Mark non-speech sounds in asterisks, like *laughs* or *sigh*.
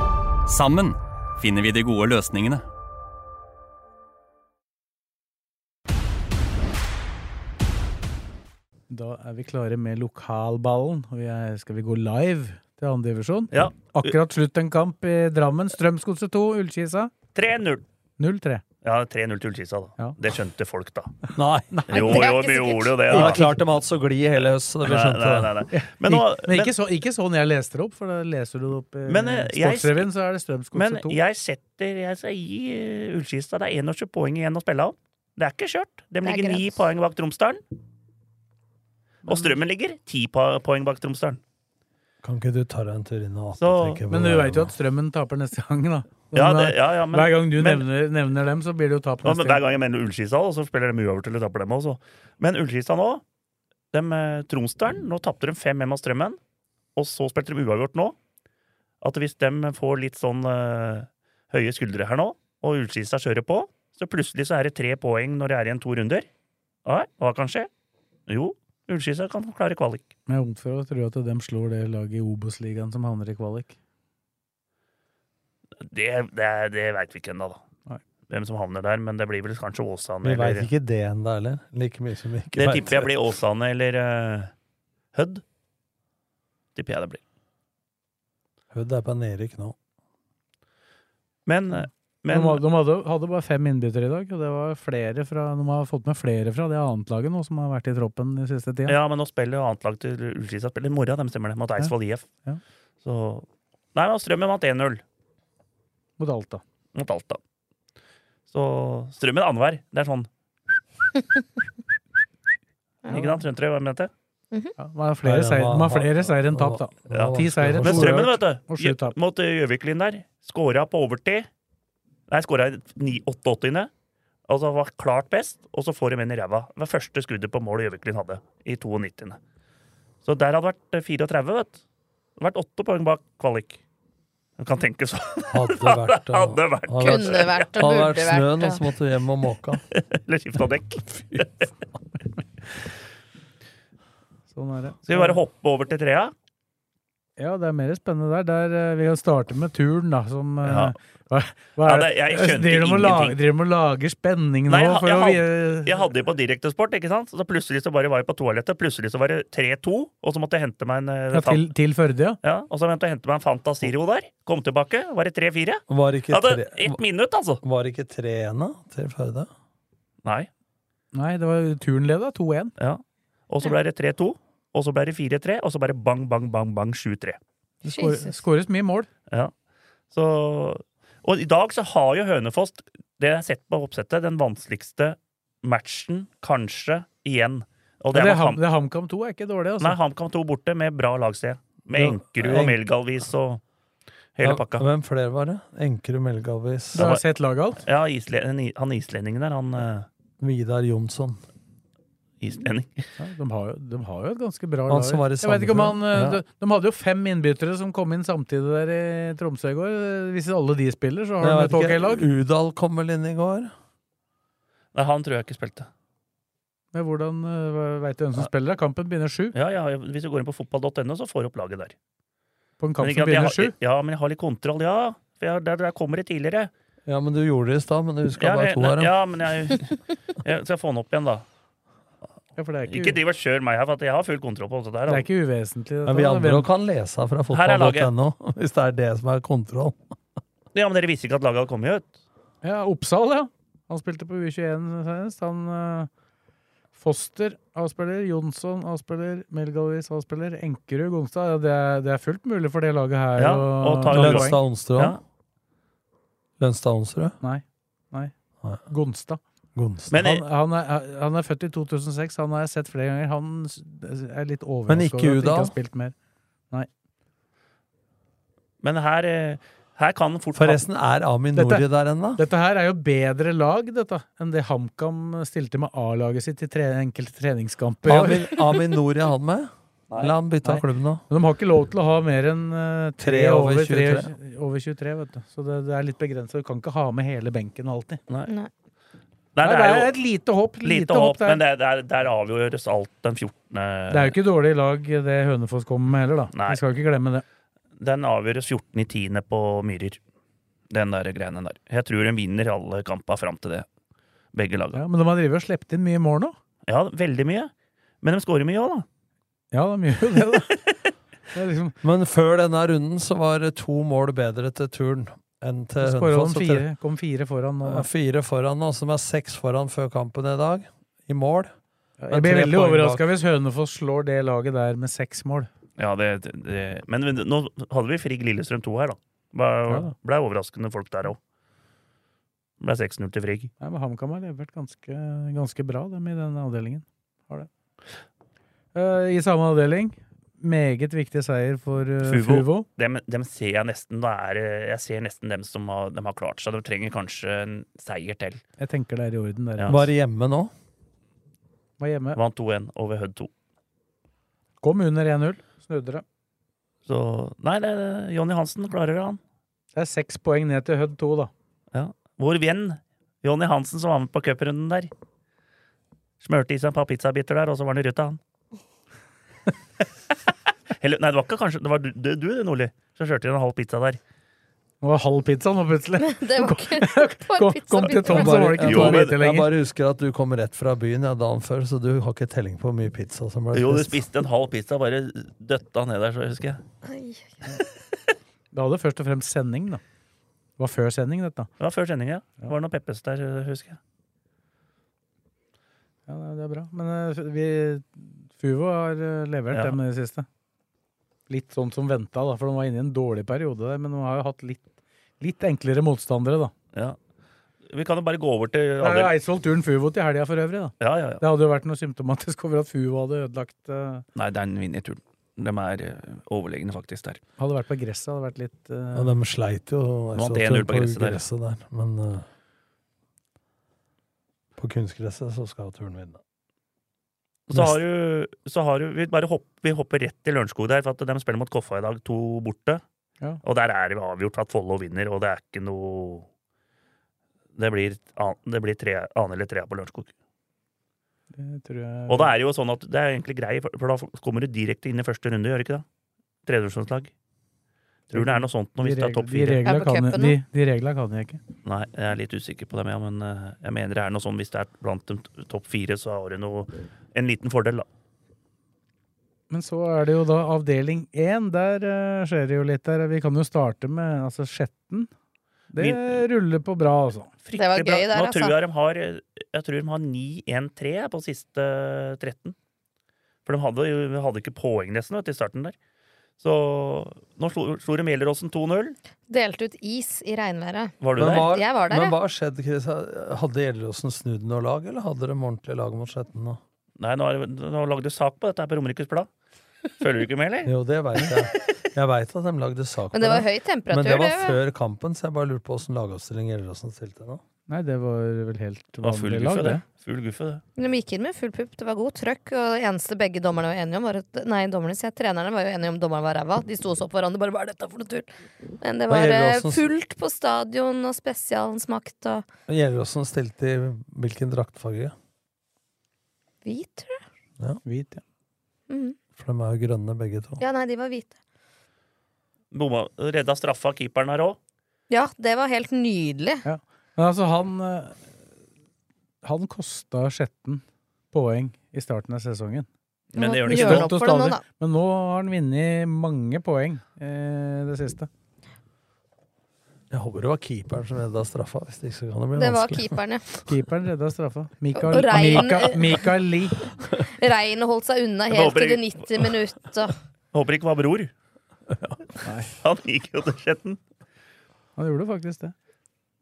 Sammen finner vi de gode løsningene. Da er vi klare med lokalballen. og Vi er, skal vi gå live til andredivisjon? Ja. Akkurat slutt en kamp i Drammen. Strømsgodset 2, Ullkisa 3-0. 0-3. Ja, 3-0 til Ullkisa, da. Det skjønte folk, da. *laughs* Nei. Jo, jo, vi gjorde jo det, Det da. var klart de har hatt så glid hele høst, så det blir Nei, skjønt. nei, det. nei, nei. Men nå- Ik- men ikke, så, ikke sånn jeg leser det opp, for da leser du det opp i Men, eh, jeg- Sportsrevyen, så er Men det Strømsgodset 2. jeg setter Jeg skal gi eh, Ullkista Det er 21 poeng igjen å spille av. Det er ikke kjørt. De Det er ligger ni greit. poeng bak Tromsdalen. Og Mm. Strømmen ligger ti po- poeng bak Tromsdalen. Kan ikke du ta deg en tur inn og Så- tenke på Men du det? veit jo at Strømmen taper neste gang, Mm, da. eh, Ja, det- ja, ja, men- Hver gang du men- nevner, nevner dem, så blir det jo tap Ja, neste men hver gang jeg mener Ullskisa, så spiller de uavgjort eller tapper dem også. Men Ullskisa nå de, eh, Tromsdalen, nå tapte de 5-1 av Strømmen, og så spilte de uavgjort nå. At hvis de får litt sånn eh, høye skuldre her nå, og Ullskisa kjører på, så plutselig så er det tre poeng når det er igjen to runder. Nei, hva kan skje? Jo, Ullskisa kan klare kvalik. Men jeg er vondt for å tro at de slår det laget i Obos-ligaen som havner i kvalik. Det, det, det veit vi ikke ennå, da. Hvem som havner der, men det blir vel kanskje Åsane. Vi veit eller- ikke det ennå, eller? Like mye som vi ikke Det vet tipper jeg blir Åsane eller eh, Hødd. Tipper jeg det blir. Hødd er på nedrykk nå. Men, eh, men de hadde, de hadde, hadde bare fem innbyttere i dag, og det var flere fra, de har fått med flere fra det annetlaget nå som har vært i troppen den siste tida. Ja, men nå spiller jo annet lag til Ullskisa spiller i morgen, dem stemmer det, mot Eidsvoll IF. Ja. Så Nei, men Strømmen vant 1-0 Mot Alta. mot Alta. Så Strømmen annenhver. Det er sånn Ikke sant? Skjønte dere hva jeg mente? Ja, de har flere, seier, de har flere seier enn tap, da. Ti seier Men Strømmen, vet du, Og sju tap. Gjø- mot eh, Gjøvik-Lyn der, skåra på overtid. Nei, skåra i 88-ene. Altså var klart best, og så får de en i ræva. Det var første skuddet på mål Gjøvik-Lyn hadde, i 92-ene. Så der hadde vært eh, 34, vet du. Det hadde vært åtte poeng bak kvalik. Du kan tenke sånn. *laughs* Hadde vært, det hadde vært, Kunne kanskje. vært og Hadde burde vært snøen, altså. vært, og så måtte du hjem og måke. Eller skifta dekk. Sånn er det. Skal vi bare hoppe over til trea? Ja, det er mer spennende der. der eh, vi kan starte med turn, da, som eh, Ja. hva, hva Ja, er det? det- jeg skjønte Driver de og la- ingenting. Driver de og lager spenning nå? Nei, jeg, for jeg, å hadde, vi- jeg hadde jo på direktesport, ikke sant? Så plutselig så bare var jeg på toalettet, plutselig så var det 3-2, og så måtte jeg hente meg en eh, ja, til, til Førde, ja. Ja, og så måtte jeg hente meg en Fanta Zero der. Kom tilbake, var det 3-4? Var ikke Hadde tre, ett minutt, altså! var ikke tre ennå til Førde? Nei. Nei, det var turnleda 2-1. Ja. Og så ble det 3-2, og så ble det 4-3, og så ble det bang, bang, bang, bang 7-3. Det skår- skåres mye mål. Ja. Så Og i dag så har jo Hønefoss, det jeg har sett på oppsettet, den vanskeligste matchen kanskje igjen. Og Det, det er det, er mot ham, Ham- det er HamKam 2 er ikke dårlig, altså. Nei, HamKam 2 borte med bra lagside. Med Ja, Enkerud og Enk- Melgalvis og hele Ja, pakka. Hvem flere var det? Enkerud Melgalvis. Du har sett laget alt? Ja, isle han islendingen der, han eh, Vidar Jonsson. islending. Ja, de, har jo, de har jo et ganske bra Han lag. som var i Jeg vet ikke om han, Sandefjord. eh, Ja. de, de hadde jo fem innbyttere som kom inn samtidig der i Tromsø i går. Hvis alle de spiller, så har Jeg de vet et ok ikke, lag. Udal kom vel inn i går? Nei, han tror jeg ikke spilte. Men hvordan eh, vet du hvem som spiller? da? Kampen begynner sju. Ja, ja, Hvis du går inn på fotball.no, så får du opp laget der. På en Men kamp ikke som at jeg begynner har- sju. Ja, men jeg har litt kontroll, ja. For jeg, der, der kommer det tidligere. Ja, men du gjorde det i stad, men du huska Ja, bare jeg- to her. ja. ja, men jeg, *laughs* jeg skal få den opp igjen, da. Ja, for det er ikke, Ikke driv og kjør meg her, for at jeg har full kontroll på det der. det er altså. ikke uvesentlig. dette, Men vi da. andre Hvem- kan lese fra Her er laget. fotball.no, *laughs* hvis det er det som er kontroll. Ja, men dere visste ikke at laget hadde kommet ut? Ja, Oppsal, ja. Han spilte på U21 senest. Han eh, Foster avspiller, Jonsson avspiller, Melgalvis avspiller, Enkerud Gonstad. Ja, det, er, det er fullt mulig for det laget her Ja, å og ta- ta Lønstad. poeng. Lønstad Onsrud. Ja. Lønstad Onsrud? Nei. Nei. Nei. Gonstad. Gonstad. Men, eh, Han, han, er, han er født i 2006, han har jeg sett flere ganger. Han s- er litt Men ikke overrasket over at han ikke Udal? har spilt mer. men her, eh, her kan fort Forresten, er Amin Dette- Nori der ennå? Dette her er jo bedre lag dette, enn det HamKam stilte med A-laget sitt i tre, enkelte treningskamper. i år. Amin, Amin Nori er han *laughs* med? La han bytte Nei. av klubb nå. Men de har ikke lov til å ha mer enn eh, tre Tre over over 23, 23. over 23 vet du. Så det, det er litt begrenset. Du kan ikke ha med hele benken alltid. Nei. Nei. Nei, Nei, det er jo et lite hopp. Lite, lite håp, hopp der. men Det, det, der, der avgjøres alt den 14. er jo ikke dårlig lag det Hønefoss kommer med heller, da. Nei. Vi skal jo ikke glemme det. Den avgjøres 14 i 10. på Myrer. Den der greiene der. Jeg tror de vinner alle kampa fram til det. Begge laga. Ja, men de har drevet og sluppet inn mye mål nå. Ja, veldig mye. Men de skårer mye òg, da. Ja, de gjør jo det, da. Det er liksom, Men før denne runden så var det to mål bedre til turn enn til skåra Hønefoss. de og fire, Eh, kom fire foran nå. tre- da. ja, Fire foran nå, som er seks foran før kampen i dag, i mål. Jeg blir tre veldig poeng overraska bak. hvis Hønefoss slår det laget der med seks mål. Ja, det, det. Men men nå hadde vi Frigg Lillestrøm 2 her, da. Ja Ble, da. ble overraskende folk der òg. Ble 6-0 til Frigg. Nei, men HamKam har levert ganske, ganske bra, dem, i denne avdelingen. Har det. Eh, I samme avdeling, meget viktig seier for eh, Fuvo. Fuvo. Dem, dem ser jeg nesten da er, eh, Jeg ser nesten dem som har, dem har klart seg. De trenger kanskje en seier til. Jeg tenker det er i orden der. Ja. Var hjemme nå. Var hjemme. Vant 2-1 over Hødd 2. Kom under 1-0. Snudde det. Så Nei, det, eh, Jonny Hansen klarer det, han. Det er seks poeng ned til Hødd 2, da. Vår venn Jonny Hansen som var med på cuprunden der. Smørte i seg et par pizzabiter der, og så var han *laughs* i ruta, han. Eller, nei, det var ikke kanskje Det var du, du, du Nordli, som kjørte inn en halv pizza der. Det var halv pizza nå, *laughs* plutselig. *laughs* Det var ikke Kom- kom til Tom, Jeg bare, så var det jeg, ikke to bare, liter jeg lenger. bare husker at du kom rett fra byen ja, dagen før, så du har ikke telling på hvor mye pizza som ble Jo, du spist. spiste en halv pizza, bare døtta ned der, så jeg husker jeg. Det hadde først og fremst sending, da. Det var før sending, dette. Det var før sendinga. Det var noe Peppes der, husker jeg. Ja, nei, det er bra. Men eh, vi, Fuvo har eh, levert Ja. dem i det siste. Litt sånn som venta, da, for de var inne i en dårlig periode der, men de har jo hatt litt, litt enklere motstandere, da. Vi kan jo bare gå over til Det er jo Eidsvoll turen Fuvo til helga for øvrig, da. Ja, ja, ja. Det hadde jo vært noe symptomatisk *laughs* over at Fuvo hadde ødelagt eh, Nei, den vinner turen. De er eh, overlegne, faktisk, der. Hadde vært på gresset, hadde vært litt eh, Ja, de sleit jo Vant altså, 1-0 på gresset der. der. Men eh, på kunstgresset så skal turen vinne. Og Så har du, så har du vi, bare hopp, vi hopper rett til Lørenskog der, for at de spiller mot Koffa i dag, to borte. Ja. Og der er det avgjort at Follo vinner, og det er ikke noe Det blir, an- det blir tre, annen eller trea på Lørenskog. Det tror jeg Og da er det jo sånn at det er egentlig grei, for for da kommer du direkte inn i første runde, gjør du ikke det? Tredjevisjonslag. Tror det er noe sånt når vi de, tar reg topp de, fire. reglene Er på kan, cupen jeg- de, de reglene kan jeg ikke. Nei, jeg er litt usikker på dem, ja, men eh, jeg mener det er noe sånn hvis det er blant de t- topp fire, så har du noe, en liten fordel, da. Men så er det jo da avdeling én. Der eh, skjer det jo litt der. Vi kan jo starte med altså Skjetten. Det Min- ruller på bra, altså. Det var Fryktelig bra. gøy der, Nå altså. tror jeg de har, jeg tror de har 9-1-3 på siste 13. For de hadde, jo- de hadde ikke poeng nesten vet, du, i starten der. Så nå slo, slo de Gjelleråsen 2-0. Delte ut is i regnværet. Var du Men der? hva- Jeg var der, Men jeg. hva har skjedd, Chris? Hadde Gjelleråsen snudd noe lag, eller hadde de ordentlig lag mot Skjetten nå? Nei, nå, er, det- nå lagde du sak på dette her på Romerikes Blad. Følger du ikke med, *laughs* eller? Jo, det veit jeg. Jeg veit at de lagde sak Men det på var høy temperatur. Men det var det. før kampen, så jeg bare lurte på åssen lagoppstilling Gjelleråsen stilte nå. Nei, det var vel helt var full vanlig guffe, lag, det. det. Full guffe, det. Men De gikk inn med full pupp, det var god trøkk. Og det eneste begge dommerne var enige om, var at Nei, dommerne sier jeg, trenerne var jo enige om dommeren var ræva. De sto og så på hverandre bare 'hva er dette for noe tull?' Men det Hva var gjelder eh, også- fullt på stadion, og spesialens makt og Men Gjelleråsen stilte i hvilken draktfarge? Hvit, tror jeg. Hvit, ja. Mhm. For de er jo grønne begge to. Ja, nei, de var hvite. Bomma, redda straffa av keeperen her òg. Ja, det var helt nydelig. Men altså, han eh, Han kosta Skjetten poeng i starten av sesongen. Men det gjør han Gjør ikke. han opp for det nå, da. Men nå har han vunnet mange poeng eh, det siste. Jeg håper det var keeperen som redda straffa. Hvis det ikke så kan det bli Det var vanskelig. keeperen, ja. Keeperen redda straffa. Og- og Michael, Rein- Mika- Michael Lee. Regnet holdt seg unna Jeg helt håper til det ikke- 90 *laughs* minutt. Og... Håper det ikke var bror. *laughs* Han gikk jo til Skjetten. Han gjorde faktisk det.